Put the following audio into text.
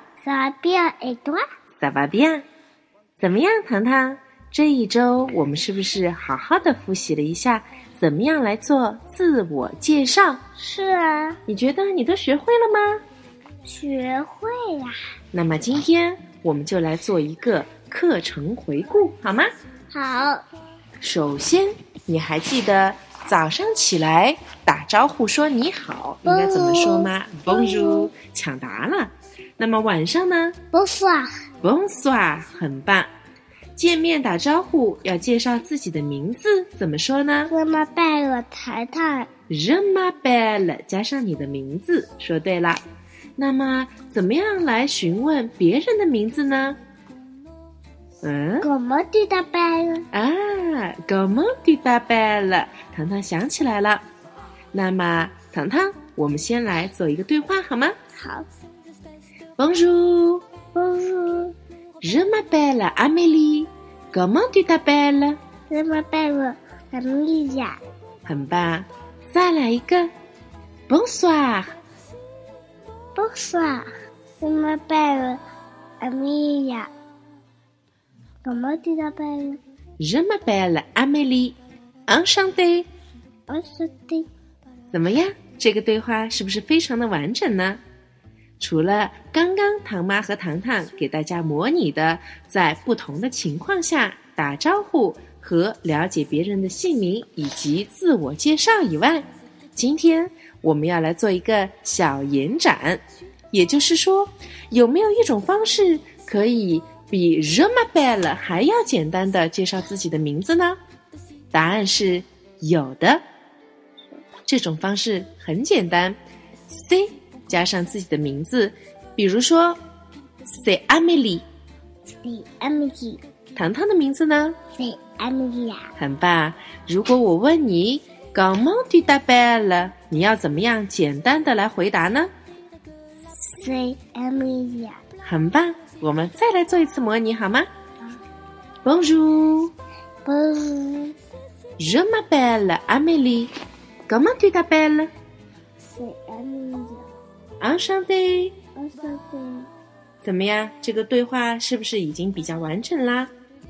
ça va bien et toi Ça va bien? 怎么样，糖糖？这一周我们是不是好好的复习了一下怎么样来做自我介绍？是啊，你觉得你都学会了吗？学会啦。那么今天我们就来做一个课程回顾，好吗？好，首先，你还记得早上起来打招呼说你好应该怎么说吗 Bonjour ？Bonjour，抢答了。那么晚上呢不错， ？Bonsoir，很棒。见面打招呼要介绍自己的名字，怎么说呢这么拜我谈谈。 ？Je m'appelle 加上你的名字，说对了。那么怎么样来询问别人的名字呢？嗯，怎么对他拜了？啊，Como d 大 d a b 了，糖糖想起来了。那么，糖糖，我们先来做一个对话好吗好， ？Bonjour，je 不是 m'appelle Amélie。Comment tu t'appelles？这么拜我咱们一家。很棒，再来一个。Bonsoir，不错，这么拜我咱们一家。怎么对他拜了？ Je m'appelle Amélie。Enchanté，我说的，怎么样？这个对话是不是非常的完整呢？除了刚刚唐妈和糖糖给大家模拟的，在不同的情况下打招呼和了解别人的姓名以及自我介绍以外，今天我们要来做一个小延展，也就是说，有没有一种方式可以比 r e m a b e l 还要简单的介绍自己的名字呢？答案是有的。这种方式很简单，C 加上自己的名字，比如说 C Emily，谁阿米吉，糖糖的名字呢？谁阿米呀？很棒。如果我问你 Comment tu t'appelles？你要怎么样简单的来回答呢？谁阿米呀？很棒，我们再来做一次模拟好吗？Bonjour，je 不是 m'appelle Amélie。Comment tu t'appelles？谁阿米呀？ Enchanté。我说的。怎么样？这个对话是不是已经比较完整啦？